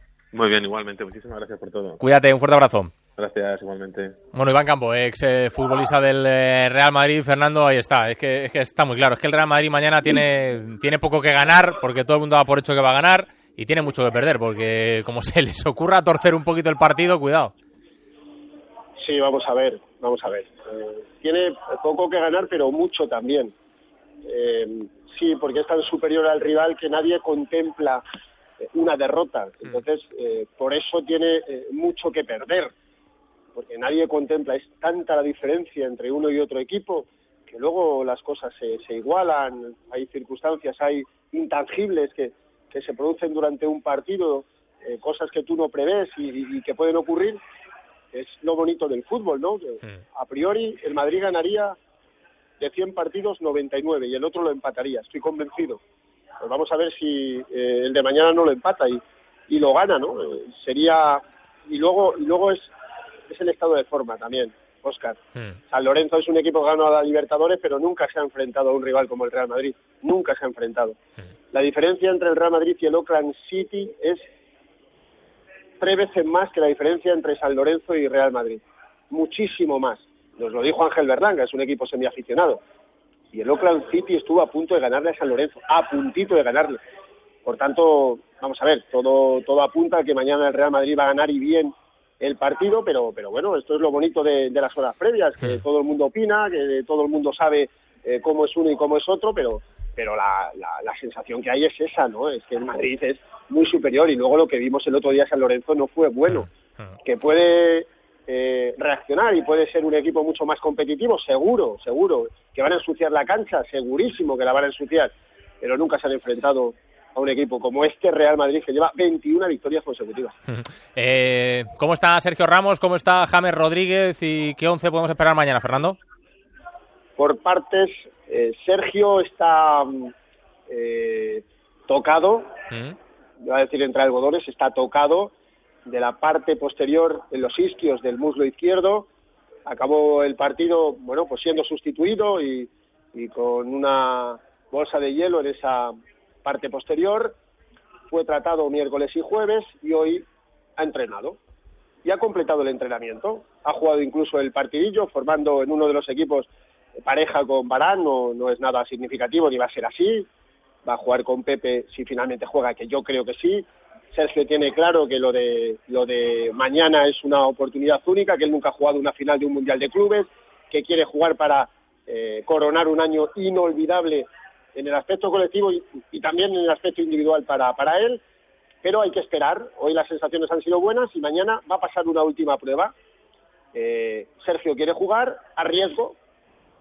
Muy bien, igualmente, muchísimas gracias por todo. Cuídate, un fuerte abrazo. Gracias, igualmente. Bueno, Iván Campo, ex eh, futbolista del eh, Real Madrid, Fernando, ahí está. Es que, es que está muy claro. Es que el Real Madrid mañana tiene, tiene poco que ganar, porque todo el mundo da por hecho que va a ganar y tiene mucho que perder, porque como se les ocurra torcer un poquito el partido, cuidado. Sí, vamos a ver, vamos a ver. Eh, tiene poco que ganar, pero mucho también. Eh, sí, porque es tan superior al rival que nadie contempla eh, una derrota. Mm. Entonces, por eso tiene mucho que perder, porque nadie contempla. Es tanta la diferencia entre uno y otro equipo que luego las cosas se, se igualan, hay circunstancias, hay intangibles que, que se producen durante un partido, eh, cosas que tú no prevés y, que pueden ocurrir, es lo bonito del fútbol, ¿no? A priori el Madrid ganaría de 100 partidos 99 y el otro lo empataría, estoy convencido. Pues vamos a ver si eh, el de mañana no lo empata y, y lo gana, ¿no? Eh, sería y luego y luego es es el estado de forma también. Oscar. San Lorenzo es un equipo que ganó a la Libertadores, pero nunca se ha enfrentado a un rival como el Real Madrid. Nunca se ha enfrentado. La diferencia entre el Real Madrid y el Oakland City es tres veces más que la diferencia entre San Lorenzo y Real Madrid. Muchísimo más. Nos lo dijo Ángel Berlanga, es un equipo semiaficionado. Y el Oakland City estuvo a punto de ganarle a San Lorenzo, a puntito de ganarle. Por tanto, vamos a ver, todo, todo apunta a que mañana el Real Madrid va a ganar y bien el partido, pero, pero bueno, esto es lo bonito de, las horas previas, que todo el mundo opina, que todo el mundo sabe eh, cómo es uno y cómo es otro, pero pero la, la, sensación que hay es esa, ¿no? Es que el Madrid es muy superior y luego lo que vimos el otro día San Lorenzo no fue bueno. Que puede eh, reaccionar y puede ser un equipo mucho más competitivo, seguro, seguro. Que van a ensuciar la cancha, segurísimo que la van a ensuciar, pero nunca se han enfrentado a un equipo como este Real Madrid que lleva 21 victorias consecutivas. Eh, ¿Cómo está Sergio Ramos? ¿Cómo está James Rodríguez? ¿Y qué once podemos esperar mañana, Fernando? Por partes, eh, Sergio está eh, tocado, mm. voy a decir entre algodones, está tocado de la parte posterior en los isquios del muslo izquierdo. Acabó el partido, bueno, pues siendo sustituido y, y con una bolsa de hielo en esa parte posterior. Fue tratado miércoles y jueves y hoy ha entrenado y ha completado el entrenamiento. Ha jugado incluso el partidillo, formando en uno de los equipos pareja con Barán no, no es nada significativo ni va a ser así. Va a jugar con Pepe si finalmente juega, que yo creo que sí. Sergio tiene claro que lo de, lo de mañana es una oportunidad única, que él nunca ha jugado una final de un Mundial de Clubes, que quiere jugar para eh, coronar un año inolvidable en el aspecto colectivo y, también en el aspecto individual para, para él, pero hay que esperar. Hoy las sensaciones han sido buenas y mañana va a pasar una última prueba. Eh, Sergio quiere jugar a riesgo,